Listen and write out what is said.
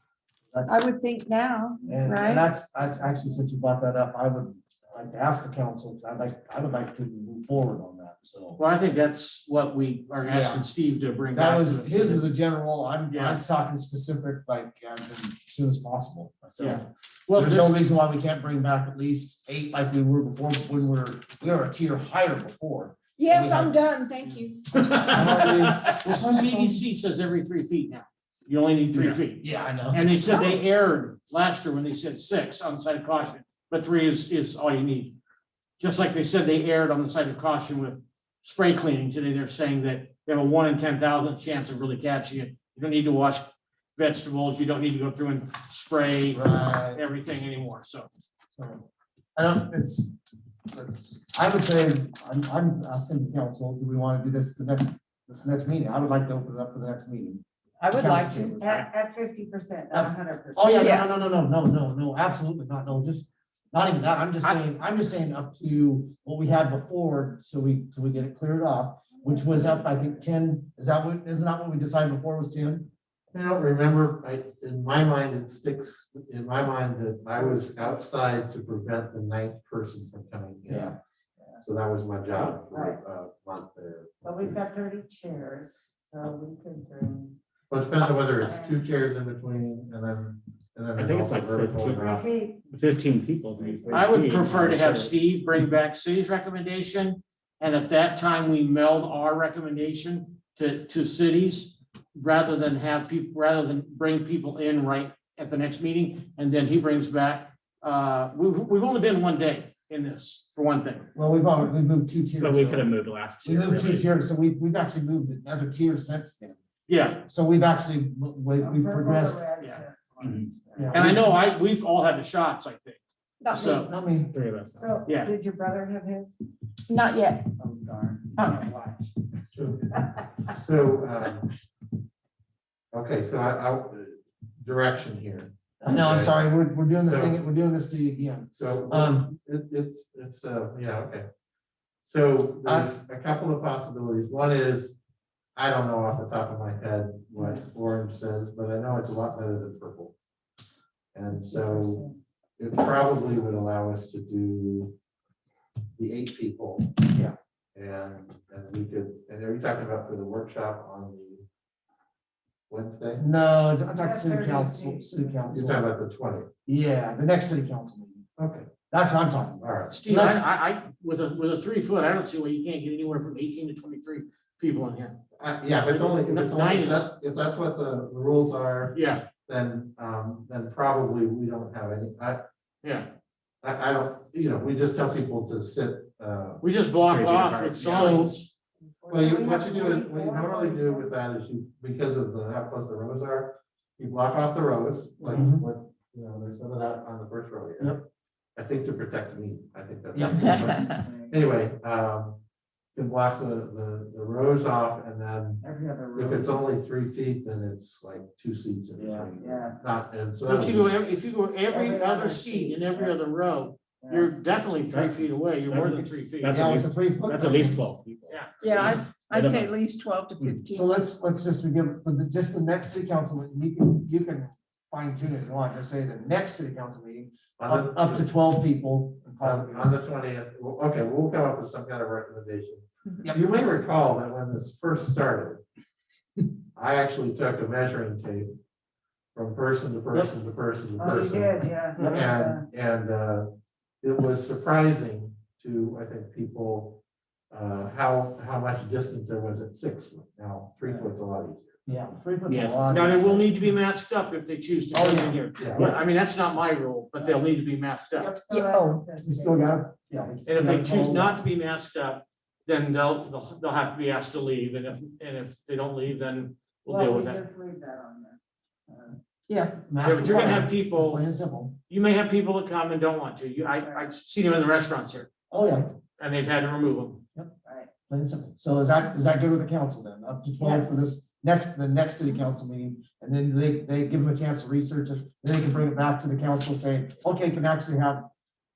That's- I would think now, And, right? and that's, that's actually, since you brought that up, I would like to ask the council, 'cause I'd like, I would like to move forward on that, so. Well, I think that's what we are asking Steve to bring back. That to was, us. his is the general, I'm, I'm Yeah. just talking specific, like, as in soon as possible, Yeah. so. Well, There's no this, reason why we can't bring back at least eight like we were before, when we're, we were a tier higher before. Yes, I'm done, thank you. Sorry. this CDC says every three feet now. You only need three feet. Yeah, I know. And they said they erred last year when they said six on the side of caution, but three is, is all you need. Just like they said they erred on the side of caution with spray cleaning today, they're saying that they have a one in ten thousand chance of really catching it. You don't need to wash vegetables, you don't need to go through and spray uh, Right. everything anymore, so. So, I don't, it's, it's, I would say, I'm, I'm asking the council, do we want to do this the next, this next meeting? I would like to open it up for the next meeting. I would like to. uh, Council chambers. At, at fifty percent, not hundred percent. Oh, yeah, Yeah. no, no, no, no, no, no, no, absolutely not, no, just, not even that, I'm just I- saying, I'm just saying up to what we had before, so we, so we get it cleared off, which was up, I think, ten, is that what, isn't that what we decided before was ten? I don't remember, I, in my mind, it sticks, in my mind, that I was outside to prevent the ninth person from coming in. So that was my job for a month there. But we've got thirty chairs, so we could bring, But it depends on whether it's two chairs in between and then, and then. I think it's like also vertical 15. or not. okay, Fifteen people. maybe. I would 15, prefer to have so- Steve bring back city's recommendation, and at that time, we meld our recommendation to, to cities rather than have people, rather than bring people in right at the next meeting, and then he brings back, uh, we, we've only been one day in this, for one thing. Well, we've already, we moved two tiers. But we could have moved last We year. moved two really. tiers, so we, we've actually moved another tier since then. Yeah, So we've actually, we- we've progressed. yeah. Mm-hmm. yeah, and I we- know I, we've all had the shots, I think. Not me, So- Not me. Three of us. So, Yeah. did your brother have his? not yet. Oh, darn. Okay. So, um, okay, so I, I, direction here. No, I'm Okay. sorry, we're, we're doing the So- thing, we're doing this to you again. So. uh, Um, It, it's, it's, uh, yeah, okay. So there's Uh, a couple of possibilities. One is, I don't know off the top of my head what orange says, but I know it's a lot better than purple. And so it probably would allow us to do the eight people. Yeah. And, and we could, and are you talking about for the workshop on the Wednesday? no, I'm talking city That's council, thirty. city You're talking council. about the twentieth. Yeah, the next city council meeting. Okay, That's what I'm talking all about. right. Steve, I, I, I- with a, with a three foot, I don't see why you can't get anywhere from eighteen to twenty-three people in here. Uh, yeah, if it's only, if it's Nine only, is- if that's- if that's what the the rules are, Yeah, then, um, then probably we don't have any, I, yeah. I, I don't, you know, we just tell people to sit, uh, We just block Crazy off apart. with signs. well, you, what you do, is what you normally do with that is you, because of the, how close the roads are, you block off the roads, like, Mhm. what, you know, there's some of that on the first row here. I think to protect me, I think that's. Yeah. Anyway, um, you block the, the, the rows off and then Every other if room. it's only three feet, then it's like two seats in Yeah. between. Yeah. Not, and so. that If you would go, be- every- if you go every Every other other seat seat, in every yeah. other row, yeah. you're definitely three feet away. You're more than three feet. That's Yeah, at it's a least, three foot that's at thing. least twelve people. Yeah. Yeah, I- I'd say Minimum. at least twelve to fifteen. So let's, let's just, we give, for the, just the next city council, meeting, you can, you can fine tune it if you want, just say the next city council meeting, On up, the- up to twelve people. and call it On, good. on the twentieth, okay, we'll come up with some kind of recommendation. Mhm. Yep. You may recall that when this first started, I actually took a measuring tape from person to person to person to Oh, you person. did, yeah. Yeah. And, and, uh, it was surprising to, I think, people, uh, how, how much distance there was at six foot. Now, three foot's a lot easier. Yeah, three foot's a Yes. lot. Now, they will need to be masked up if they choose to Oh, come yeah. in here. Yeah, But I mean, that's not my rule, but they'll need to be masked up. So that's- oh, We that's still it. got, yeah. we And still if they gotta choose call- not to be masked up, then they'll, they'll, they'll have to be asked to leave. And if, and if they don't leave, then we'll deal Well, we with that. just leave that on there. Uh, Yeah. Yeah, but you're gonna have Plain people, and simple. you may have people that come and don't want to. You, I, I've seen them in the restaurants here Oh, yeah, and they've had to remove them. Right, plain and simple. So is that, is that good with the council then? Up to twelve for this next, the next city council meeting? And then they, they give them a chance to research it, then they can bring it back to the council saying, okay, you can actually have